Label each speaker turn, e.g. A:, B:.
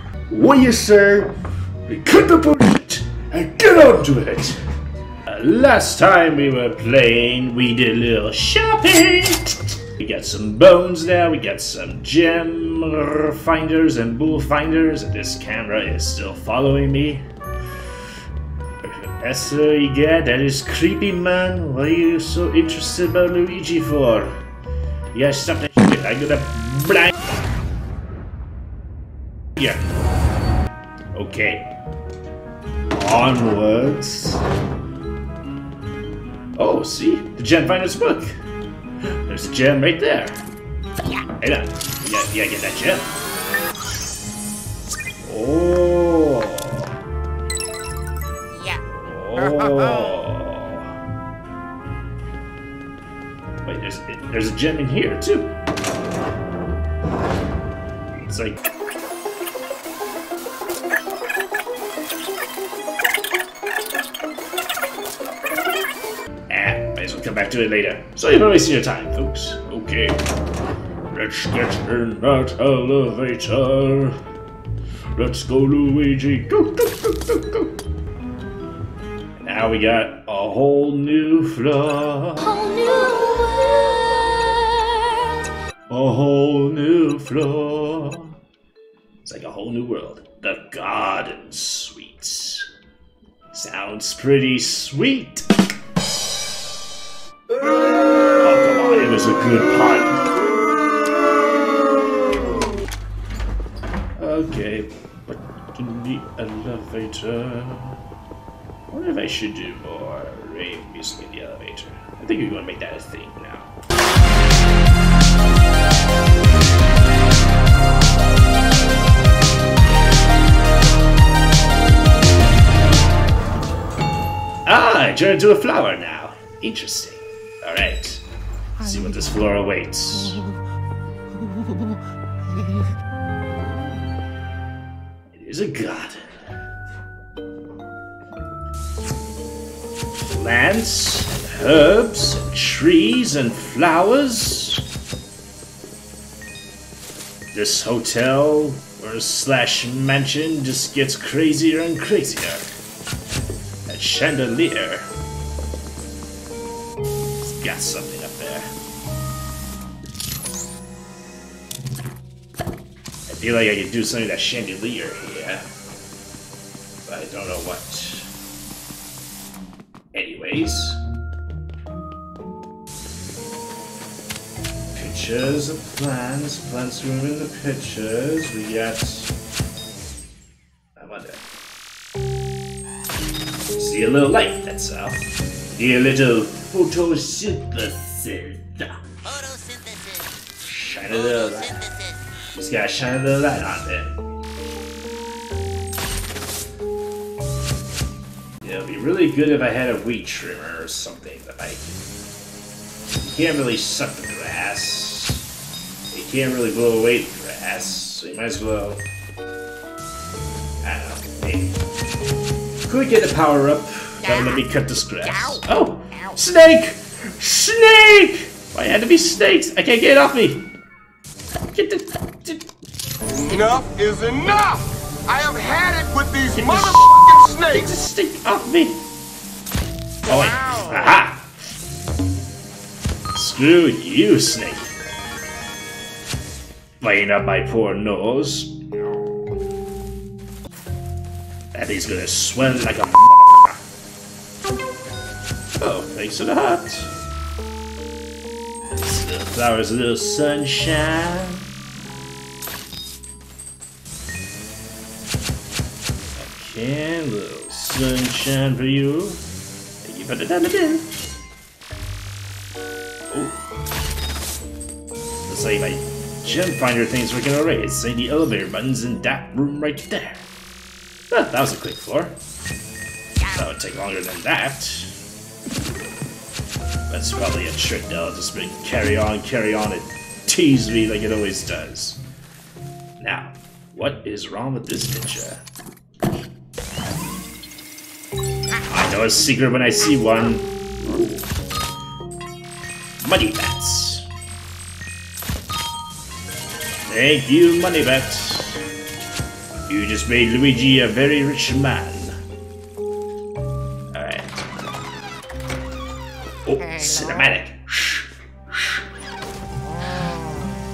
A: Will you, sir? Cut the bullshit and get on to it. Uh, last time we were playing, we did a little shopping. We got some bones there, we got some gem finders and bull finders, and this camera is still following me. That's you got? That is creepy, man. What are you so interested about Luigi for? You gotta stop that shit. I'm gonna blind. Yeah. Okay. Onwards. Oh, see? The gem finder's book. There's a gem right there. Hey now. You gotta, you gotta get that gem. Oh.
B: Yeah.
A: Oh. Wait, there's there's a gem in here too. It's like well come back to it later. So you've wasting your time, folks. Okay. Let's get in that elevator. Let's go, Luigi. Go, go, go, go, go. Now we got a whole new floor.
B: Whole new world.
A: A whole new floor. It's like a whole new world. The Garden Suites. Sounds pretty sweet. Was a good pun. Okay, but in the elevator. I wonder if I should do more rave music in the elevator. I think we're going to make that a thing now. Ah, I turned into a flower now. Interesting. Alright. See what this floor awaits. It is a garden. Plants, and herbs, and trees, and flowers. This hotel or slash mansion just gets crazier and crazier. That chandelier. It's got something feel like I could do something with that chandelier here. But I don't know what. Anyways. Pictures of plants, plants room in the pictures. We got. I wonder. See a little light, that's all. See a little photosynthesis.
B: Photosynthesis.
A: Shine a little light.
B: Photosynthesis.
A: Just gotta shine a little light on there. Yeah, it'd be really good if I had a weed trimmer or something that I You can't really suck the grass. You can't really blow away the grass, so you might as well. I don't know, maybe. Could we get a power up that let me cut this grass? Oh! Snake! Snake! Why had to be snakes? I can't get it off me! Get the. get-
C: Enough is enough! I have had it with these
A: Get
C: motherfucking
A: Get
C: snakes!
A: the stick off me! Oh wait.
B: Wow.
A: Aha! Screw you, snake. Playing up my poor nose. That is gonna swell like a motherfucker. Oh, thanks for the heart. Little flower's a little sunshine. A little sunshine for you. Thank you for the dollar bill. Oh. Looks like my gem finder thing's working alright. It's saying the elevator button's in that room right there. Ah, that was a quick floor. That would take longer than that. That's probably a trick that'll just been carry on, carry on, and tease me like it always does. Now, What is wrong with this picture? Know a secret when I see one. Money bats. Thank you, Money bats. You just made Luigi a very rich man. Alright. Oh, cinematic.